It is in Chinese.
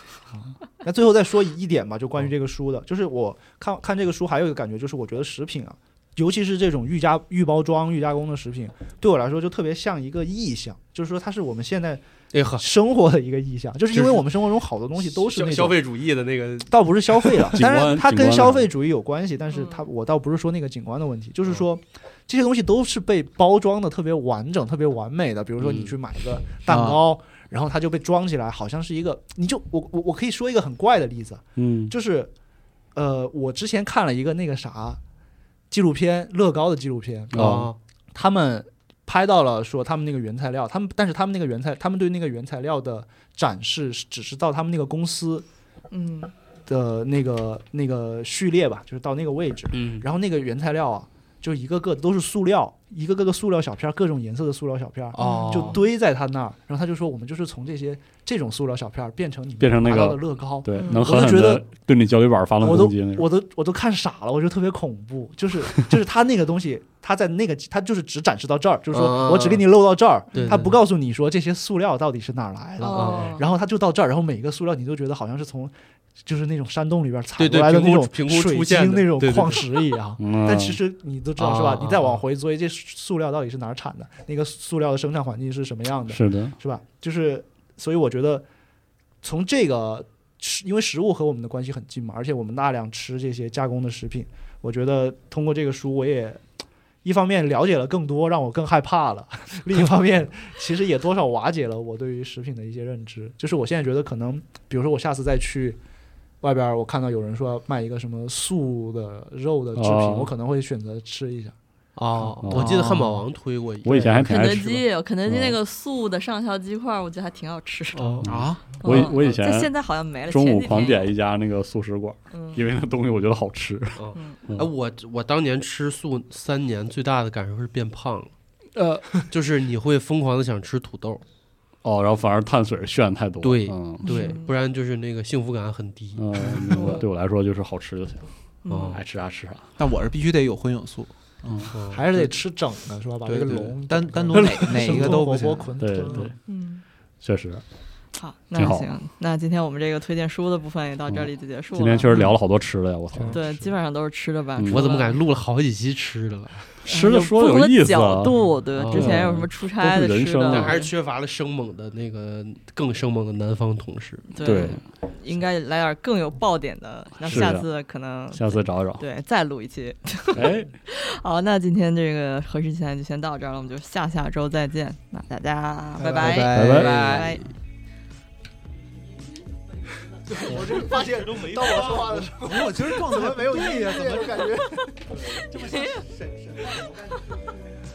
那最后再说一点吧，就关于这个书的，就是我看看这个书还有一个感觉，就是我觉得食品啊，尤其是这种预加预包装、预加工的食品，对我来说就特别像一个意象，就是说它是我们现在哎呵，生活的一个意象，就是因就为是我们生活中好多东西都是消那消种。费主义的那个倒不是消费了 ，景观当然它景观跟的消费主义有关系，但是嗯它我倒不是说那个景观的问题，嗯就是说这些东西都是被包装的特别完整、特别完美的。比如说你嗯啊去买一个蛋糕，然后它就被装起来，好像是一个，你就我我我可以说一个很怪的例子，嗯，就是呃，我之前看了一个那个啥纪录片，乐高的纪录片，哦啊，他们拍到了说他们那个原材料，他们但是他们那个原材，他们对那个原材料的展示是只是到他们那个公司嗯，的那个那个序列吧，就是到那个位置，嗯，然后那个原材料啊，就一个个都是塑料，一个个的塑料小片儿，各种颜色的塑料小片儿。哦，就堆在他那儿，然后他就说：“我们就是从这些这种塑料小片儿变成你们变成那拿个到的乐高，对，嗯能我狠就狠觉的得对你脚底板发动我攻都击那种。我都我都看傻了，我觉得特别恐怖，就是 就是他那个东西，他在那个他就是只展示到这儿，就是啊说我只给你露到这儿对，他对不告诉你说这些塑料到底是哪儿来的，哦，然后他就到这儿，然后每一个塑料你都觉得好像是从就是那种山洞里边采对对过来的评那估种评估水出现晶的那种对对对矿石一 样。嗯，但其实你都知道是啊吧啊？你再啊往回追，这塑料到底是哪儿产的？那个塑料的生产环境是什么样的？是的，是吧？就是，所以我觉得从这个食，因为食物和我们的关系很近嘛，而且我们大量吃这些加工的食品，我觉得通过这个书，我也一方面了解了更多，让我更害怕了； 另一方面，其实也多少瓦解了我对于食品的一些认知。就是我现在觉得，可能比如说我下次再去。外边儿我看到有人说卖一个什么素的肉的制品，哦我可能会选择吃一下。哦，哦我记得汉堡王推过一，我以前还挺肯爱德吃的。基，肯德基嗯那个素的上校鸡块儿，我觉得还挺好吃的。哦啊，我以嗯我以前但现在好像没了。中前午几狂天点有一家那个素食馆，嗯因为那东西我觉得好吃。嗯哎，我我当年吃素三年，最大的感受是变胖了，呃， 就是你会疯狂的想吃土豆，哦，然后反而碳水炫太多。对嗯对，嗯不然就是那个幸福感很低。嗯，明白对我来说就是好吃就行，嗯哦爱吃啥吃啥。但我是必须得有荤有素，嗯还是得吃整的是吧？把这对个对龙单单独哪哪一个都不活行活。捆对吞对了。，嗯，确实，好，挺那好行，那今天我们这个推荐书的部分也到这里就结束了。今天确实聊了好多吃的呀，我操！对，基本上都是吃的吧嗯。我怎么感感觉录了好几期吃的了？吃的说有意嗯思角啊，度，对哦，之前有什么出差的都是人吃生的，啊但还是缺乏了生猛的那个更生猛的南方同事。对对，，应该来点更有爆点的。那是下的次可能下次找找。对再录一期。哎，好，那今天这个合适期待就先到这儿了，我们就下下周再见。那大家拜拜拜拜拜拜。我就发现都没到 我说话的时候，我今儿状怎么没有意义啊？怎么感觉？